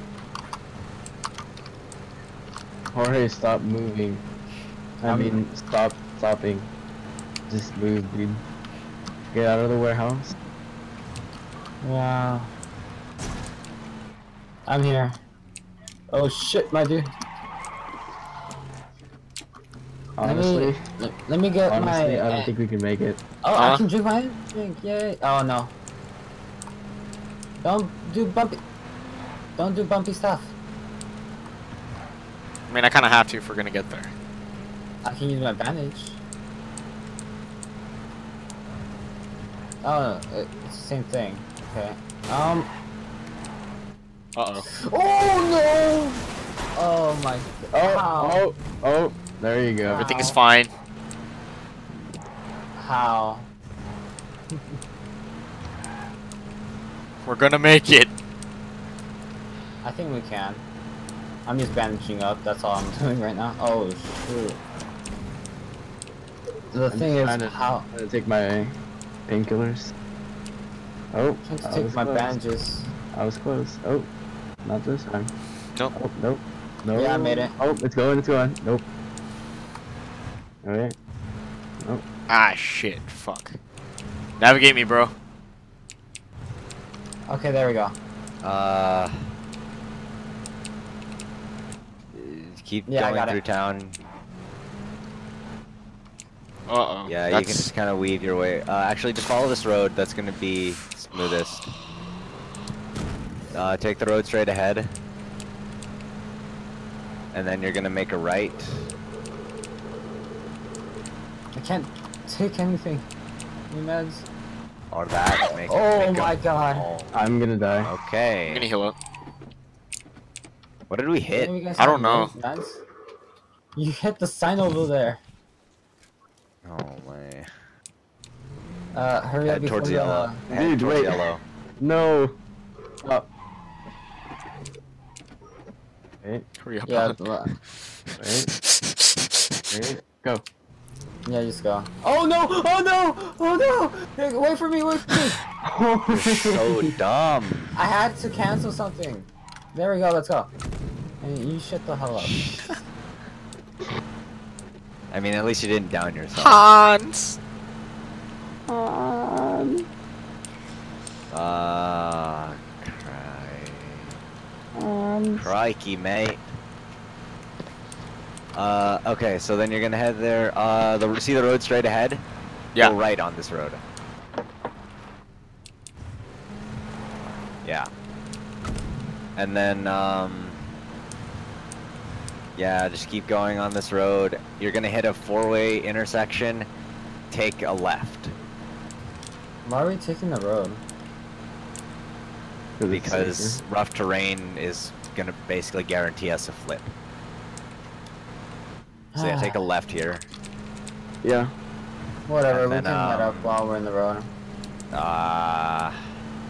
Jorge, stop moving. I I'm- mean, stop stopping. Just move, dude. Get out of the warehouse. Wow. I'm here. Oh shit, my dude. Honestly, let me, let, let me get honestly, my. I don't uh, think we can make it. oh, I can drink my drink. Yay! Oh no. Don't do bumpy. Don't do bumpy stuff. I mean, I kind of have to if we're gonna get there. I can use my bandage. Oh, it- it's the same thing. Okay. Um. Uh oh. Oh no! Oh my. Oh, oh, oh, there you go. Everything is fine. How? We're gonna make it. I think we can. I'm just bandaging up. That's all I'm doing right now. Oh shoot. The I'm thing is, to- how? I'm gonna take my painkillers. Oh, I'm trying to I take was my close. bandages. I was close. Oh, not this time. Nope. Oh, nope. No. Yeah, I made it. Oh, it's going, it's going. Nope. Alright. Ah, shit. Fuck. Navigate me, bro. Okay, there we go. Uh. Keep Yeah, I going got it. through town. Uh oh. Yeah, you can just kind of weave your way. Uh, actually, just follow this road. That's gonna be smoothest. Uh, take the road straight ahead, and then you're gonna make a right. I can't take anything. Any meds? Or that. Make, Oh make a- my god. Oh, I'm gonna die. Okay. I'm gonna heal up. What did we hit? Any of you guys I don't know. meds? You hit the sign over there. Oh my. Uh, hurry up Head before towards the, yellow. Head Dude, towards wait. yellow. No! Stop. Wait, Hurry up. Yeah, Alan. the- wait, wait. Go. Yeah, just go. Oh no! Oh no! Oh no! Hey, wait for me! Wait for me! You're so dumb. I had to cancel something. There we go. Let's go. And you shut the hell up. I mean, at least you didn't down yourself. Hans. Ah, cry. Crikey, mate. Uh, okay, so then you're gonna head there. Uh, the see the road straight ahead. Yeah. Go right on this road. Yeah. And then, um, yeah, just keep going on this road. You're gonna hit a four-way intersection. Take a left Why are we taking the road? because rough terrain is gonna basically guarantee us a flip. So yeah, take a left here. Yeah. Whatever. and We then, can head up um, while we're in the road. Uh,